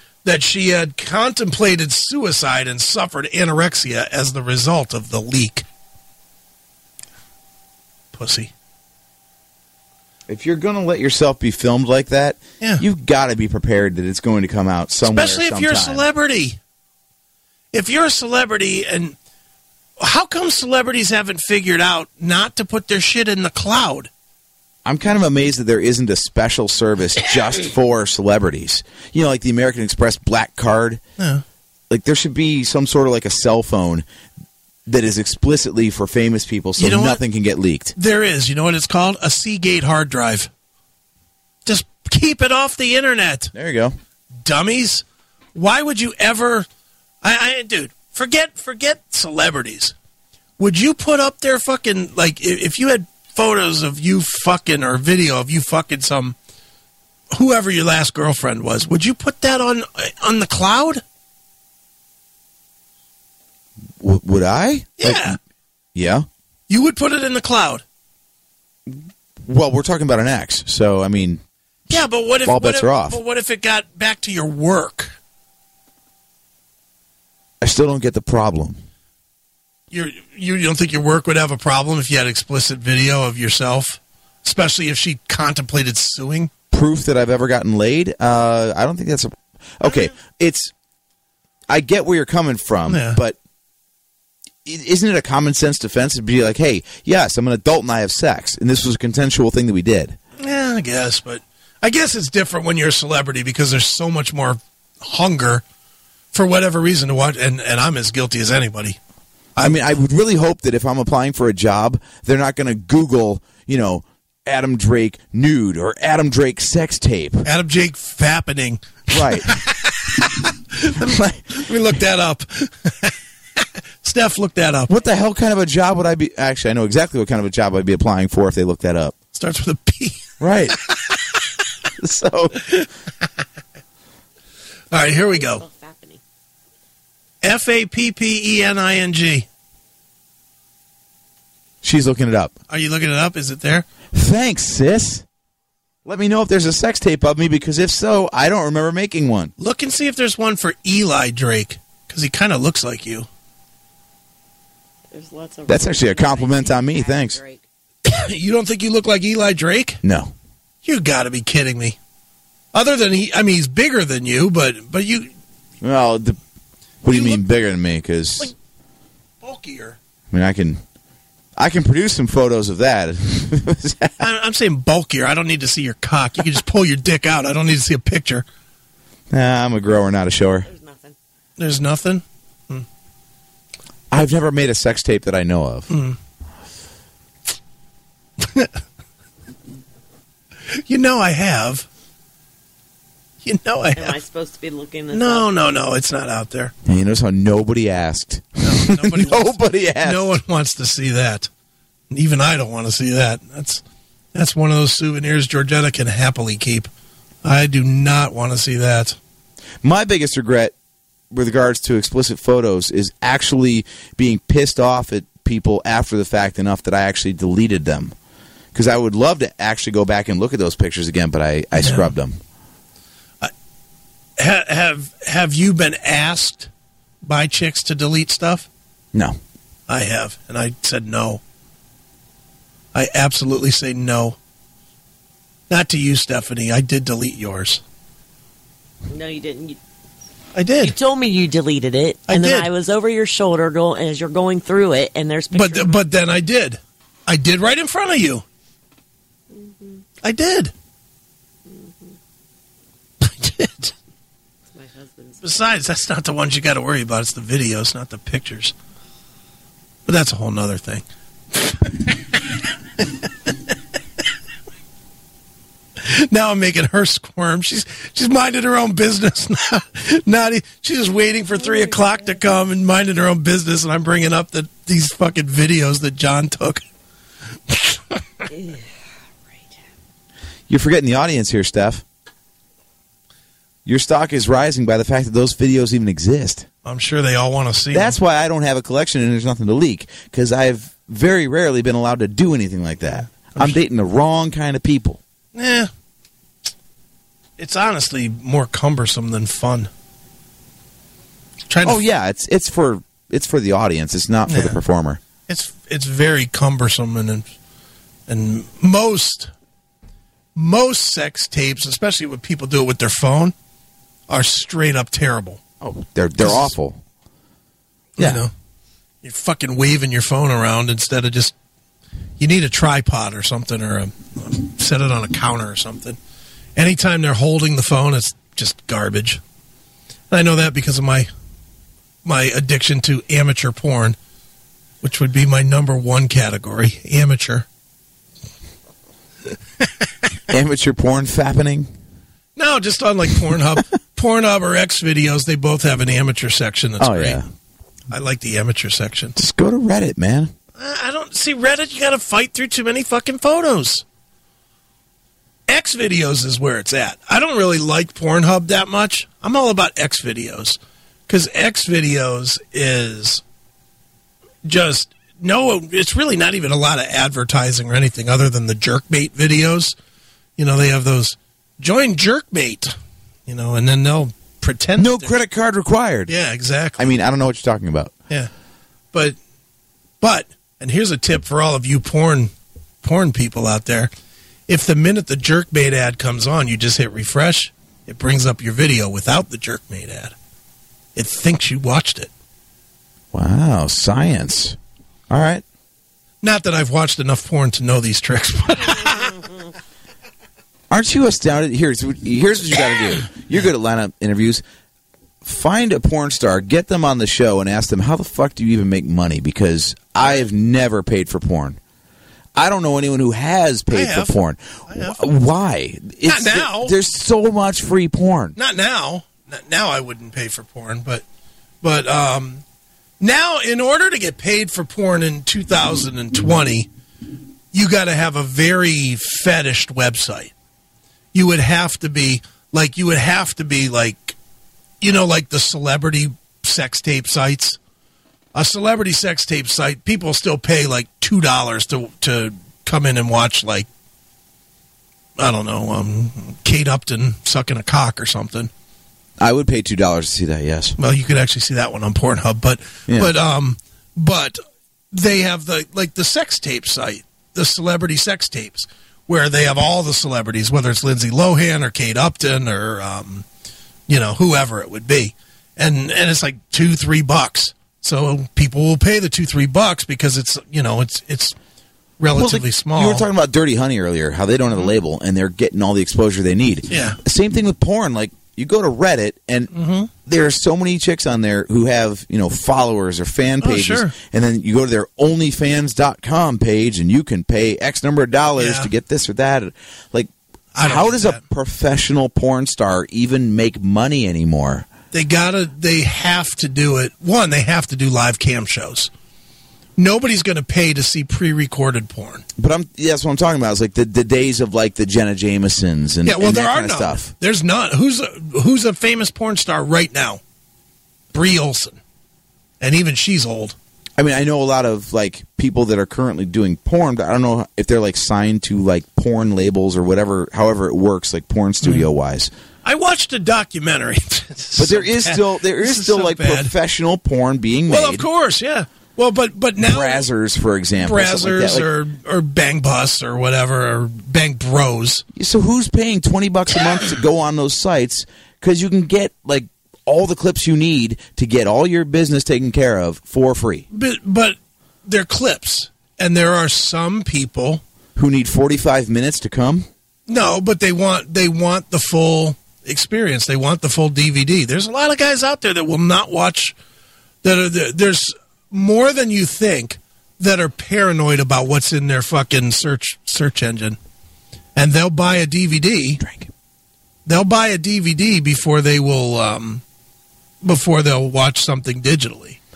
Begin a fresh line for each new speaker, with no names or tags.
that she had contemplated suicide and suffered anorexia as the result of the leak. Pussy.
if you're gonna let yourself be filmed like that,
Yeah.
you've got to be prepared that it's going to come out somewhere.
Especially if you're a
sometime.
celebrity. If you're a celebrity and how come celebrities haven't figured out not to put their shit in the cloud?
I'm kind of amazed that there isn't a special service just for celebrities. You know, like the American Express Black Card.
Yeah.
Like there should be some sort of like a cell phone that is explicitly for famous people, so
You know what?
nothing can get leaked.
There is. You know what it's called? A Seagate hard drive. Just keep it off the internet,
There you go.
dummies. Why would you ever I, I dude, forget forget celebrities. Would you put up their fucking like i- if you had photos of you fucking or video of you fucking some whoever your last girlfriend was, would you put that on on the cloud?
W- would I?
Yeah.
Like, yeah.
you would put it in the cloud.
Well, we're talking about an ex, so I mean,
Yeah, but what if
All
what
bets
if,
are off.
But what if it got back to your work?
I still don't get the problem.
you're, you you don't think your work would have a problem if you had explicit video of yourself, especially if she contemplated suing?
proof that I've ever gotten laid. Uh, I don't think that's a. Okay, it's. I get where you're coming from,
Yeah.
but i- isn't it a common sense defense to be like, "Hey, yes, I'm an adult and I have sex, and this was a consensual thing that we did."
Yeah, I guess, but I guess it's different when you're a celebrity because there's so much more hunger for whatever reason to watch, and, and I'm as guilty as anybody.
I mean, I would really hope that if I'm applying for a job, they're not going to Google, you know, Adam Drake nude or Adam Drake sex tape,
Adam Jake fappening.
right? Like,
We looked that up. Steph looked that up.
what the hell kind of a job would I be? Actually, I know exactly what kind of a job I'd be applying for if they looked that up.
Starts with a P.
Right. so
All right, here we go.
Oh, happening.
F A P P E N I N G.
she's looking it up.
Are you looking it up? Is it there?
Thanks, sis. Let me know if there's a sex tape of me because if so, I don't remember making one.
Look and see if there's one for Eli Drake because he kind of looks like you.
There's lots of.
That's actually a compliment on me, thanks.
Great.
you don't think you look like Eli Drake?
No.
You got to be kidding me. Other than he, I mean, he's bigger than you, but but you
Well, the, what do you
You
mean bigger than me? Because
Like- bulkier.
I mean, I can, I can produce some photos of that.
I'm, I'm saying bulkier. I don't need to see your cock. You can just pull your dick out. I don't need to see a picture.
nah, I'm a grower, not a shower.
There's nothing.
There's nothing.
I've never made a sex tape that I know of.
Hmm. You know I have. You know I
Am I
have.
supposed to be looking this
No,
up?
no, no. It's not out there.
And you notice how nobody asked.
No, nobody. wants-
Nobody asked.
No one wants to see that. Even I don't want to see that. That's that's one of those souvenirs Georgetta can happily keep. I do not want to see that.
My biggest regret with regards to explicit photos is actually being pissed off at people after the fact enough that I actually deleted them. Because I would love to actually go back and look at those pictures again, but I, I scrubbed them.
Ha- have have you been asked by chicks to delete stuff?
No.
I have, and I said no. I absolutely say no. Not to you, Stephanie. I did delete yours.
No, no, you didn't. You,
I did.
you told me you deleted it,
I
and then
did.
I was over your shoulder go, as you're going through it, and there's pictures.
But but then I did. I did right in front of you. I did. I did.
It's my husband's.
Besides, that's not the ones you got to worry about. It's the videos, not the pictures. But that's a whole nother thing. now I'm making her squirm. She's she's minding her own business. Not, not e- she's just waiting for three o'clock to come and minding her own business. And I'm bringing up the, these fucking videos that John took.
You're forgetting the audience here, Steph. Your stock is rising by the fact that those videos even exist.
I'm sure they all want to see.
That's why I don't have a collection and there's nothing to leak, because I've very rarely been allowed to do anything like that. I'm dating the wrong kind of people.
them. Eh. It's honestly more cumbersome than fun. Trying to
Oh yeah, it's it's for it's for the audience. It's not for the
Yeah.
performer.
It's it's very cumbersome and and most most sex tapes, especially when people do it with their phone, are straight up terrible.
Oh, they're they're
This is-
awful.
You know, you're fucking waving your phone around instead of just. You need a tripod or something, or a, set it on a counter or something. Anytime they're holding the phone, it's just garbage. And I know that because of my my addiction to amateur porn, which would be my number one category, amateur.
amateur porn fappening.
No, just on like Pornhub, Pornhub or X videos, they both have an amateur section. That's
oh
great.
yeah,
I like the amateur section.
just go to Reddit, man.
I I don't see Reddit. You got to fight through too many fucking photos. X videos is where it's at. I don't really like Pornhub that much. I'm all about X videos because X videos is just no. It's really not even a lot of advertising or anything other than the jerkbait videos. You know, they have those join jerkbait. You know, and then they'll pretend
No
that they're-
credit card required.
Yeah, exactly.
I mean, I don't know what you're talking about.
Yeah. But But and here's a tip for all of you porn porn people out there. If the minute the jerkbait ad comes on, you just hit refresh, it brings up your video without the jerkbait ad. It thinks you watched it.
Wow, science. All right.
Not that I've watched enough porn to know these tricks, but
Aren't you astounded? Here's here's what you got to do. You're good at lineup interviews. Find a porn star, get them on the show, and ask them how the fuck do you even make money? Because I have never paid for porn. I don't know anyone who has paid
I have.
for porn. Wh- Why? It's,
now.
There's so much free porn.
not now. Not now I wouldn't pay for porn, but but um now in order to get paid for porn in 2020, you got to have a very fetished website. You would have to be like you would have to be like you know like the celebrity sex tape sites. A celebrity sex tape site, people still pay like two dollars to to come in and watch like I don't know, um, Kate Upton sucking a cock or something.
I would pay two dollars to see that. Yes.
Well, you could actually see that one on Pornhub, but
Yeah.
but um, but they have the like the sex tape site, the celebrity sex tapes, where they have all the celebrities, whether it's Lindsay Lohan or Kate Upton or um, you know whoever it would be, and and it's like two three bucks. So people will pay the two three bucks because it's you know it's it's relatively
like,
small. Mm-hmm.
You were talking about Dirty Honey earlier, how they don't have a label and they're getting all the exposure they need.
Yeah. Mm-hmm.
Same thing with porn. Like you go to Reddit and there are so many chicks on there who have you know followers or fan
Oh,
pages,
sure.
and then you go to their OnlyFans.com page and you can pay X number of dollars
Yeah.
to get this or that. Like,
I don't
how
do
does a
that.
professional porn star even make money anymore?
they gotta they have to do it one they have to do live cam shows nobody's gonna pay to see pre-recorded porn
But I'm yeah, that's what I'm talking about. It's like the, the days of like the Jenna Jamesons and,
yeah well
and
there
that
are
kind of
none
stuff.
there's none who's a, who's a famous porn star right now brie olson and even she's old
I mean, I know a lot of like people that are currently doing porn, but I don't know if they're like signed to like porn labels or whatever, however it works, like porn
Mm-hmm.
studio wise.
i watched a documentary
But there is still there is, still like professional porn being made.
well of course yeah well but but now
Brazzers, for example. something like
Brazzers
that. Like,
or or bang bus or whatever or bang bros
so who's paying twenty bucks a month to go on those sites? Because you can get like all the clips you need to get all your business taken care of for free.
but but they're clips and there are some people
Who need forty five minutes to come?
No, but they want they want the full experience. They want the full DVD. There's a lot of guys out there that will not watch. That are that- there's more than you think that are paranoid about what's in their fucking search search engine, and they'll buy a DVD.
Drink.
They'll buy a DVD before they will um, before they'll watch something digitally.